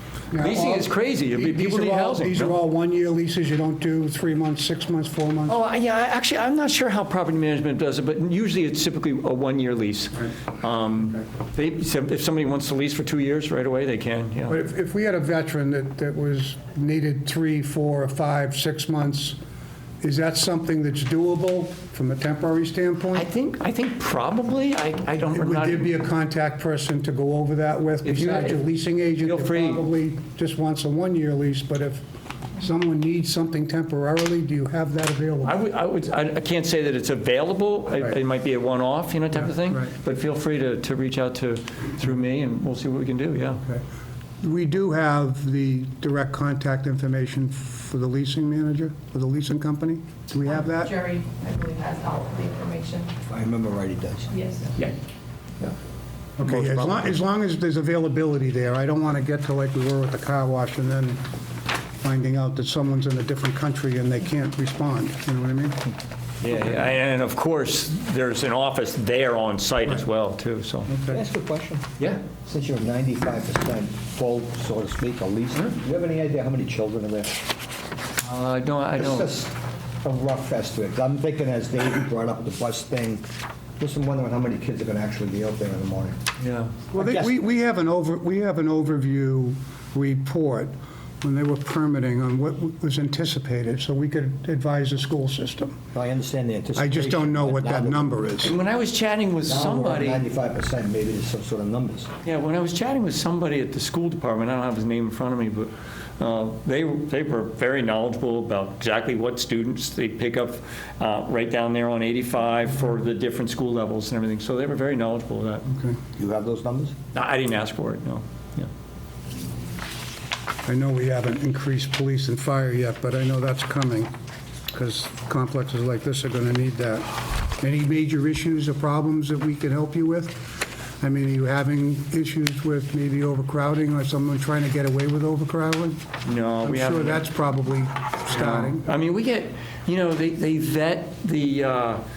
Now, Leasing all- is crazy. It'd be- These People are need all- housing. These are all one-year leases, you don't do three months, six months, four months? Oh, I- yeah, I- actually, I'm not sure how property management does it, but usually it's typically a one-year lease. Um, They, so if somebody wants to lease for two years right away, they can, But yeah. if, if we had a veteran that, that was, needed three, four, or five, six months, is that something that's doable from a temporary I standpoint? think, I think probably, I, I don't, I'm Would not. there be a contact person to go over that with, If you- besides your leasing agent? Feel that free. Probably just wants a one-year lease, but if someone needs something temporarily, do you have that available? I would, I would, I I can't say that it's available, it it might be a one-off, you know, type of thing, right. but feel free to, to reach out to, through me, and we'll see what we can do, yeah. Okay. We do have the direct contact information for the leasing manager, for the leasing company? Do we have that? Jerry, I believe, has all the information. If I remember right, it does. Yes. Yeah. Okay, as long, as long as there's availability there, I don't want to get to like we were with the car wash and then finding out that someone's in a different country and they can't respond, you know what I mean? Yeah, yeah, and of course, there's an office there on site as well, too, so, Can I ask a question? yeah. Since you're 95% full, so to speak, at least, do you have any idea how many children are there? Uh, no, I It's don't, just a rough estimate. I'm thinking as Dave brought up the bus thing, just I'm wondering how many kids are going to actually be out there in the morning. yeah. Well, they- we, we have an over, we have an overview report when they were permitting on what was anticipated, so we could advise the school system. I understand the I anticipation. just don't know but what now that we're- number is. When I was chatting with now we're at somebody. 95%, maybe there's some sort of numbers. Yeah, when I was chatting with somebody at the school department, I don't have his name in front of me, but uh, they, they were very knowledgeable about exactly what students they pick up uh, right down there on 85 for the different school levels and everything, so they were very knowledgeable of Okay. You have those numbers? that. I I didn't ask for it, no, yeah. I know we haven't increased police and fire yet, but I know that's coming, because complexes like this are going to need that. Any major issues or problems that we can help you with? I mean, are you having issues with maybe overcrowding, or someone trying to get away with overcrowding? No, we I'm sure haven't. that's probably starting. I mean, we get, you know, they, they vet the, uh,